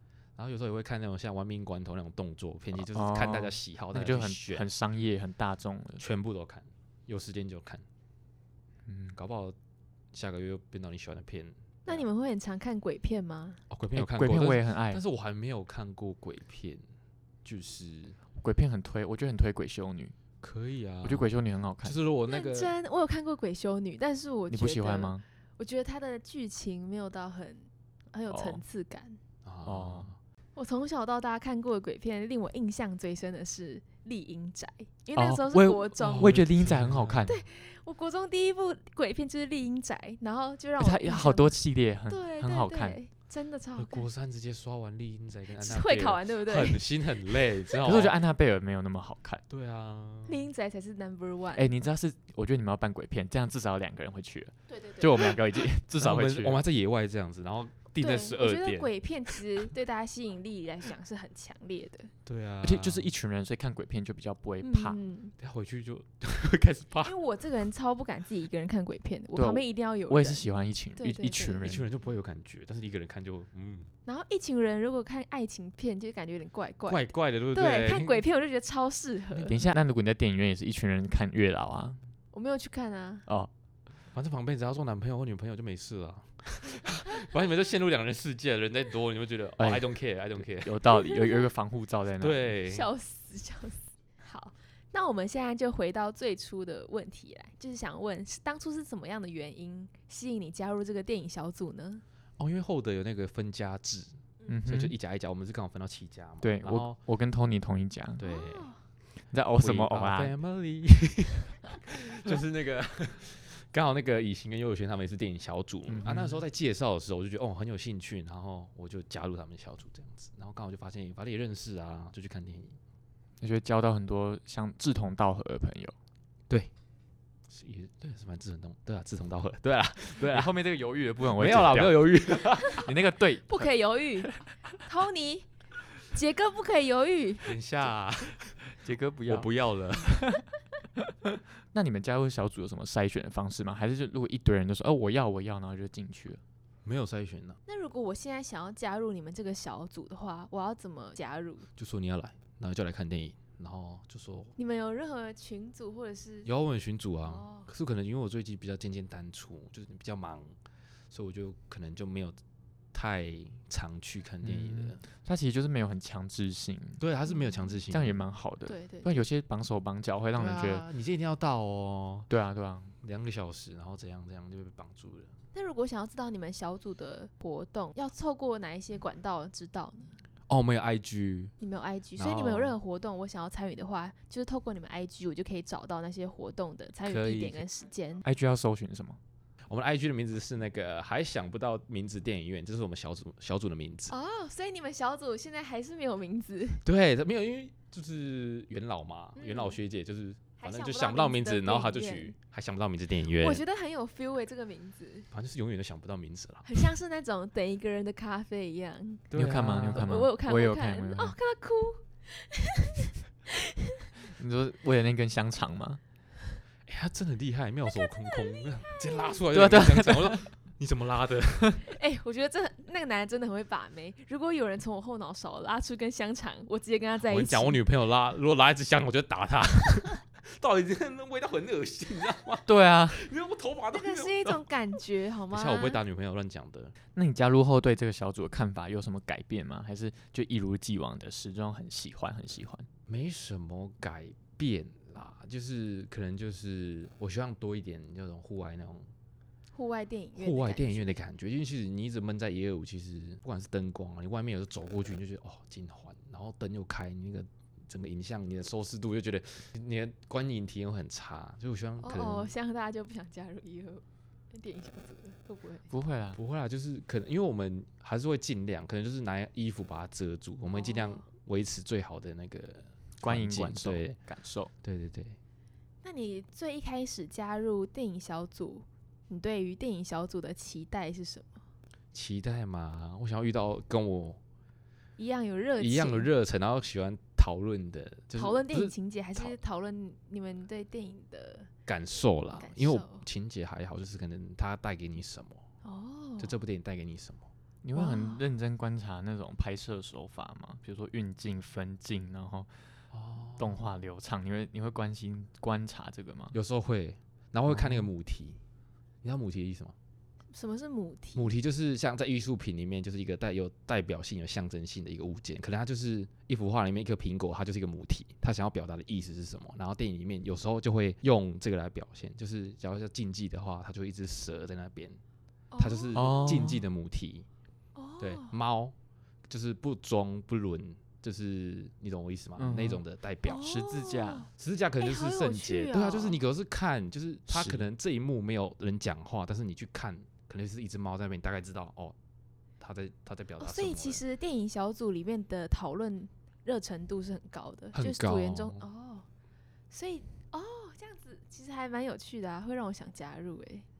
然后有时候也会看那种像《亡命关头》那种动作片，就是看大家哦喜好，那大个家就去很选，很商业、很大众了，全部都看，有时间就看，嗯，搞不好下个月又变到你喜欢的片。那你们会很常看鬼片吗？哦，鬼片哎有看过，鬼片但我是也很爱但，是我还没有看过鬼片，就是鬼片很推，我觉得很推《鬼修女》，可以啊，我觉得《鬼修女》很好就看，是如果那认个真，我有看过《鬼修女》，但是我你不觉喜欢得？吗？我觉得它的剧情没有到很很有哦层次感。哦哦，我从小到大看过的鬼片，令我印象最深的是《丽英宅》，因为哦那时候我是也国中，哦我我也的觉得《丽英仔》天很好哪看，我国中第一部鬼片就是《丽英宅》，然后就让我它印有象好多系列很对很对好看，对真的超我好看国，三直接刷完丽英仔啊跟安是娜会贝考尔完对不对？很心很累，知道可吗？是我觉得安娜贝尔没有那么好看。对啊， 《丽英宅》才是 number one。哎，你知道是？我觉得你们要办鬼片，这样至少有两个人会去了，对对对，就我们两 个已经至至少少会会去去。了。还在野外这样子，然后定对，我觉得鬼片其实对大家吸引力来讲是很强烈的。对啊，而且就是一群人，所以看鬼片就比较 不会怕。啊嗯，他回去就 会开始怕因为，我这个人超不敢自己一个人看鬼片的，我对啊旁边一定要有人。我也是喜欢一群对一对一群对人一，群人就不会有感觉，但是一个人看就嗯然后一群人如果看爱情片，就感觉有点怪怪。怪怪的，对不对，看鬼片片我就觉得超适呃合。等一下，那如果你在电影院也是一群人看月老啊，我没有去看啊，哦，反正旁边只要做男朋友或女朋友就没事了， 反正你们就陷入两人世界，人再多你们觉得哦哎 I don't care，I don't care，有道理，有有一个防护罩在那。，对，笑死笑死。好，那我们现在就回到最初的问题来，就是想问，是当初是怎么样的原因吸引你加入这个电影小组呢？哦，因为后德有那个分家制，嗯所以就一哼，家一家，我们是刚好分到七家嘛，对然后我我跟 Tony 同一家，对。哦你在哦什么哦啊？ ？Family，就是那个 刚好那个以行跟悠悠轩他们也是电影小组、嗯啊。那时候哼在介绍的时候，我就觉得哦很有兴趣，然后我就加入他们小组这样子。然后刚好就发现反正也认识啊，就去看电影，我觉得交到很多像志同道合的朋友。是也对是蛮志同道对啊志同道合 对啊 对你啊。后面这个犹豫的部分我会没有啦，剪没掉有，犹豫。你那个对不可以犹豫 ，Tony，杰哥不可以犹豫。 等一下啊，杰哥不我不要了。那你们加入小组有什么筛选的方式吗？还是就如果一堆人都说哦我要我要，然后就进去了？ 没有筛选呢、那如果我现在想要加入你们这个小组的话，我要怎么加入？就说你要来，然后就来看电影，然后就说你们有任何群组或者是？有问群主啊。哦可是可能因为我最近比较渐渐单出，就是比较忙，所以我就可能就没有太常去看电影嗯的人，它其实就是没有很强制性，对，他是没有强制性这的，样也蛮好的。对对不然有些绑手绑脚会让人觉对得，啊你今天一定要到哦，对啊对啊，两个小时，然后怎样怎样就被绑住了。那如果想要知道你们小组的活动，要透过哪一些管道知道呢？哦，我们有 IG，你们有 IG，然所后以你们有任何活动，我想要参与的话，就是透过你们 IG，我就可以找到那些活动的参与可地以点跟时间。 IG 要搜寻什么？我们 IG 的名字是那个还想不到名字电影院，这是我们小组小组的名字。哦，所以你们小组现在还是没有名字，对，没有，因为就是元老嘛，元老嗯学姐就是还反正就想想不不到到名名字的字，然后他就电影院取还想不到名字电影院我，觉得很有 feel 欸诶、这个名字反正就是永远都想不到名字了。很像是那种等一个人的咖啡一样。你有看吗？你有对啊看吗？我我有看，我也有有看，我有哦，看到看。哭。你说为了那根香肠吗？哎、他真的厉害，妙手空空，直接拉出来对啊就这样讲。我说你怎么拉的？哎、我觉得这那个男人真的很会把妹。如果有人从我后脑勺拉出根香肠，我直接跟他在我一跟你起。讲，我女朋友拉，如果拉一支香，我就打她。 到底那味道很恶心，你知道吗？对啊。你知道我头发都那没有哦个是一种啊感觉，好 等吗？一下我不会打女朋友，乱讲的。那你加入后对这个小组的看法有什么改变吗？还是就一如既往的始终很喜欢，很喜欢？没什么改变啦，就是可能就是我希望多一点那种户外那种户外电影院，户外电影院的感觉，因为其实你一直闷在野外，其实不管是灯光啊，你外面有时候走过去，你就觉得哦金环，然后灯又开，你那个整个影像你的收视度又觉得你的观影体验会很差，所以我希望哦可能、哦，现在大家就不想加入以后电影小组了，会不会？不会啦，不会啦，就是可能因为我们还是会尽量，可能就是拿衣服把它遮住，我们会尽量哦维持最好的那个观影境感受对感受。对对对。那你最一开始加入电影小组，你对于电影小组的期待是什么？期待嘛，我想要遇到跟我一样有热情，一样的热忱，然后喜欢讨论的，就是讨论电不影是情节，还讨是讨论你们对电影的感受啦感。因为受我情节还好，就是可能它带给你什么，哦？就这部电影带给你什么。你会哇很认真观察那种拍摄手法吗？比如说运镜、分镜，然后哦，动画流畅，你会你会关心观察这个吗？有时候会，然后会看那个母题。你知道母题的意思吗？什么是母题？母题就是像在艺术品里面，就是一个带有代表性、有象征性的一个物件。可能它就是一幅画里面一颗苹果，它就是一个母题，它想要表达的意思是什么？然后电影里面有时候就会用这个来表现，就是假如要竞技的话，它就一只蛇在那边，它就是哦竞技的母题。哦对，猫就是不忠不伦，就是你懂我意思吗？嗯那种的代表。十字架哦十字架可能哎就好是有圣趣洁，对啊，哦就是你可是看，就是他是可能这一幕没有人讲话，但是你去看，可能是一只猫在那边，你大概知道哦，他在他在表达哦所什么了。以其实电影小组里面的讨论热程度是很高的，很就是组员高中哦，所以哦这样子其实还蛮有趣的啊，会让我想加入诶、